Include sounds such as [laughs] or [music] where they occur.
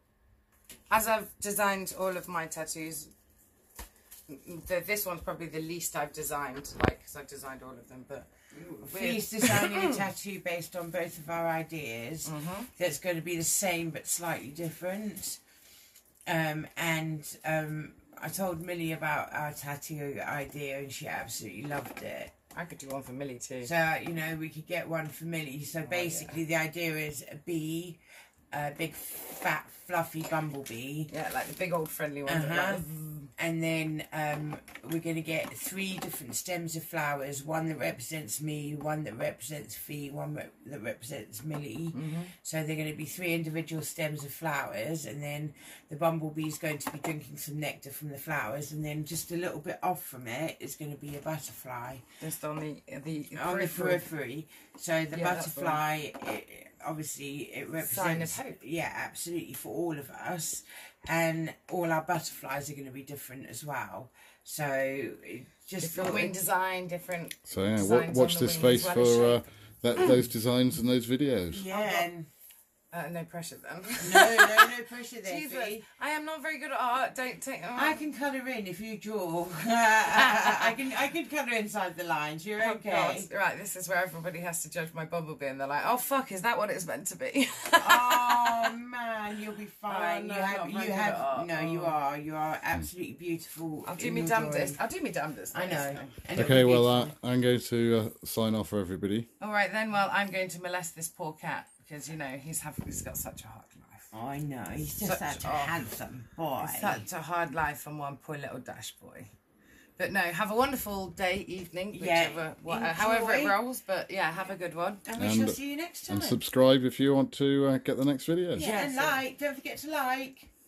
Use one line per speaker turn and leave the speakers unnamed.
As I've designed all of my tattoos, the, this one's probably the least I've designed, like, because I've designed all of them, but
Fi's designing a [clears throat] tattoo based on both of our ideas.
Mm-hmm.
That's going to be the same but slightly different. Um, and um, I told Millie about our tattoo idea, and she absolutely loved it.
I could do one for Millie too.
So you know, we could get one for Millie. So oh, basically, the idea is a bee, a big fat fluffy bumblebee,
Yeah, like the big old friendly ones.
Uh-huh.
like,
and then um, we're going to get three different stems of flowers. One that represents me, one that represents Fi, one rep- that represents Millie. So they're going to be three individual stems of flowers, and then the bumblebee's going to be drinking some nectar from the flowers, and then just a little bit off from it is going to be a butterfly
just on the the
on the periphery. So the
Yeah, that's the one.
butterfly, obviously, it
Sign of
represents
hope.
Yeah, absolutely for all of us, and all our butterflies are going to be different as well. So just
Different
thought
wing design, different.
So yeah,
Designs
wa-
on
watch this
wing
space
well
for uh, that, those designs and those videos.
yeah. And-
Uh, no pressure then.
no, no, no [laughs] pressure there.
Jesus,
Fi.
I am not very good at art. Don't take. Oh,
I can colour in if you draw. [laughs] I can I can colour inside the lines. You're
Oh,
okay.
God. Right, this is where everybody has to judge my bumblebee, and they're like, "Oh fuck, is that what it's meant to be?" [laughs]
oh man, you'll be fine.
Oh, no,
you have you have no, you
Oh.
are you are absolutely beautiful.
I'll do me
your
damnedest.
drawing.
I'll do me damnedest.
I know.
fine.
And
Okay, well, uh. I'm going to uh, sign off for everybody.
All right then. Well, I'm going to molest this poor cat because you know he's have he's got such a hard life.
I know he's just
Such
such a
a-
handsome boy.
Such a hard life and one poor little dash boy. But no, have a wonderful day, evening,
Yeah,
whichever, what, uh, however it rolls. But yeah, have a good one.
and we shall see you next time.
And subscribe if you want to uh, get the next videos.
yeah, and
Yes.
like. Don't forget to like.